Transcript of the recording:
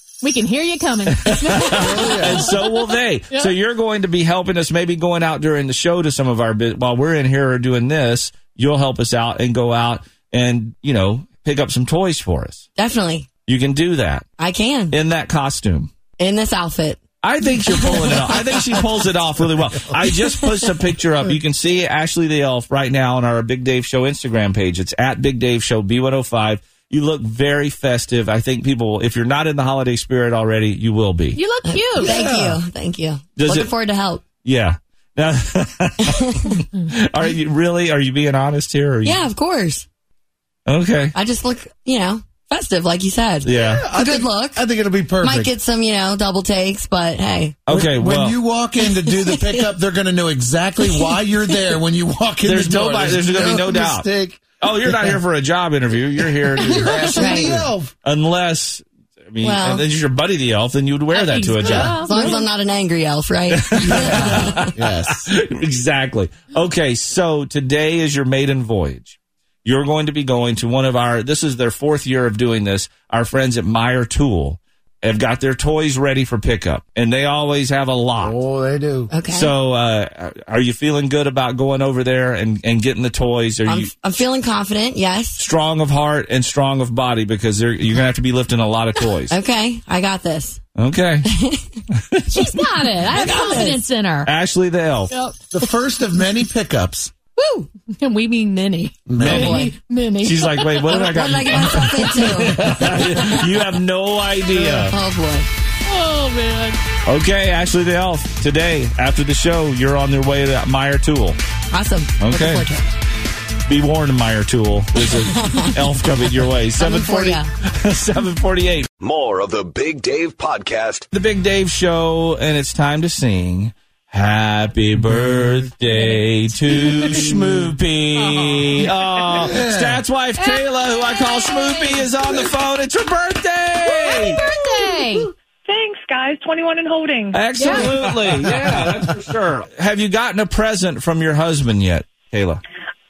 We can hear you coming. and so will they. So you're going to be helping us, maybe going out during the show to some of our bit while we're in here or doing this. You'll help us out and go out and you know pick up some toys for us. Definitely, You can do that I can in that costume. in this outfit. I think you're pulling it off. I think she pulls it off really well. I just pushed a picture up. You can see Ashley the Elf right now on our Big Dave Show Instagram page. It's at Big Dave Show B105. You look very festive. I think people, if you're not in the holiday spirit already, you will be. you look cute. Thank you, thank you. Does Looking it- forward to help. Yeah. Now, are you really? Are you being honest here? Or you, Yeah, of course. Okay. I just look, you know, festive, like you said. Yeah. It's a good look. I think it'll be perfect. Might get some, you know, double takes, but hey, Okay. when well, you walk in to do the pickup, they're going to know exactly why you're there when you walk in. There's the door. nobody- there's gonna be no doubt. Mistake. oh, you're not here for a job interview. You're here to, Ashley Right. the elf. unless. I mean, Well- and then you're your buddy the elf, then you would wear that to a job. as long as I'm not an angry elf, right? Yes. exactly. Okay, so today is your maiden voyage. You're going to be going to one of our, this is their fourth year of doing this. Our friends at Meyer Tool have got their toys ready for pickup, and they always have a lot. Oh, they do. Okay. So, uh, are you feeling good about going over there and, and getting the toys? Are I'm, you I'm feeling confident. Yes. strong of heart and strong of body because they're, you're gonna have to be lifting a lot of toys? Okay, I got this. Okay, She's got it. I have confidence in her. Ashley the elf. The first of many pickups. Woo! And we mean many. Man, Many. she's like, wait, what did I What did I got? get myself into? you have no idea. oh boy. oh, man. Okay, Ashley the Elf. Today, after the show, you're on your way to Meyer Tool. Awesome. Looking Okay. forward to it. Be warned, Meyer Tool. There's an elf coming your way. Coming for 740, ya. 748. More of the Big Dave Podcast. The Big Dave Show, and it's time to sing. Happy birthday to Schmoopy. Oh, Stats wife Kayla, who I call Schmoopy, is on the phone. It's her birthday. Birthday. Thanks, guys. 21 and holding. Absolutely. Yeah. that's for sure. Have you gotten a present from your husband yet, Kayla?